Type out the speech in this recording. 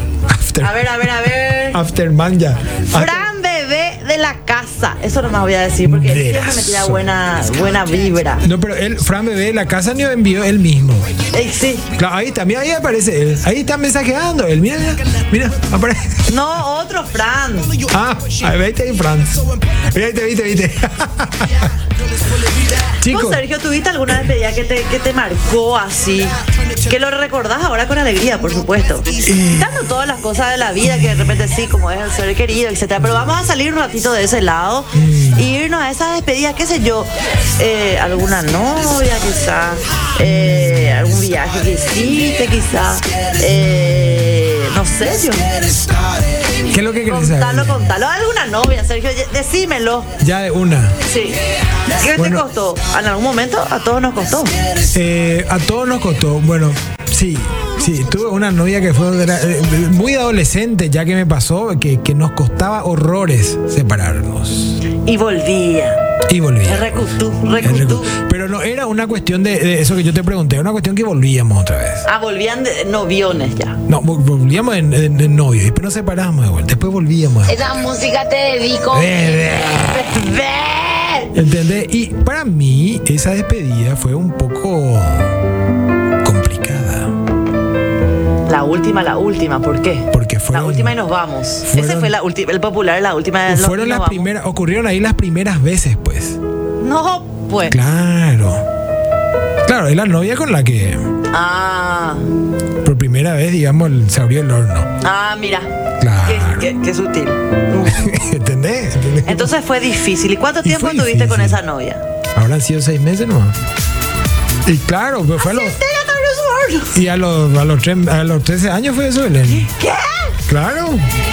After- A ver, a ver, a ver. Afterman ya. Fran Bebé de la casa. Eso nomás voy a decir porque él siempre me tira Verazo. buena, buena vibra. No, pero él, Fran Bebé de la casa ni envió él mismo. Eh, sí. Claro, ahí también ahí aparece él. Ahí está mensajeando él. Mira, mira, mira, aparece. No, otro Fran. Ah, ahí viste ahí, Fran. Mira, Viste, viste, viste. ¿Vos, Chicos, Sergio, tuviste alguna despedida que te, que te marcó así? Que lo recordás ahora con alegría, por supuesto. Eh. Dando todas las cosas de la vida que de repente sí, como es el ser querido, etcétera. Pero vamos a salir un ratito de ese lado Mm. y irnos a esas despedidas, qué sé yo, eh, alguna novia quizás, eh, algún viaje que hiciste quizás, eh, no sé, Dios mío. ¿qué es lo que querés Contalo, saber? contalo. Alguna novia, Sergio, ye- decímelo. Ya de una. Sí. ¿Qué Bueno. te costó? En algún momento a todos nos costó. Eh, a todos nos costó. Bueno, sí, sí, tuve una novia que fue de la- eh, muy adolescente, ya que me pasó, que, que nos costaba horrores separarnos. Y volvía. Y volví. Recutú, recutú. Pero no, era una cuestión de, de eso que yo te pregunté, era una cuestión que volvíamos otra vez. Ah, volvían de noviones ya. No, vol- volvíamos en, en- en novio, pero nos separamos de vuelta, después volvíamos. de Esa vuelta. música te dedico. Eh, eh. ¡Ve! ¿Entendés? Y para mí esa despedida fue un poco complicada. La última, la última, ¿por qué? Porque fueron- La última y nos vamos. Ese fueron- fue la última, el popular, la última. de los Fueron y nos las vamos. primeras, ocurrieron ahí las primeras veces, pues. No, pues. Claro. Claro, es la novia con la que Ah, por primera vez, digamos, el- se abrió el horno. ah, mira. Claro. Qué, qué- qué sutil. ¿Entendés? ¿Entendés? Entonces fue difícil. ¿Y cuánto Y tiempo fue estuviste con difícil. esa novia? Habrán sido seis meses nomás. Y claro, pues fue a los, ¡Entera, abrió su horno! y a los, a los, tres- a los 13 años fue eso, Belén. ¿Qué? Claro.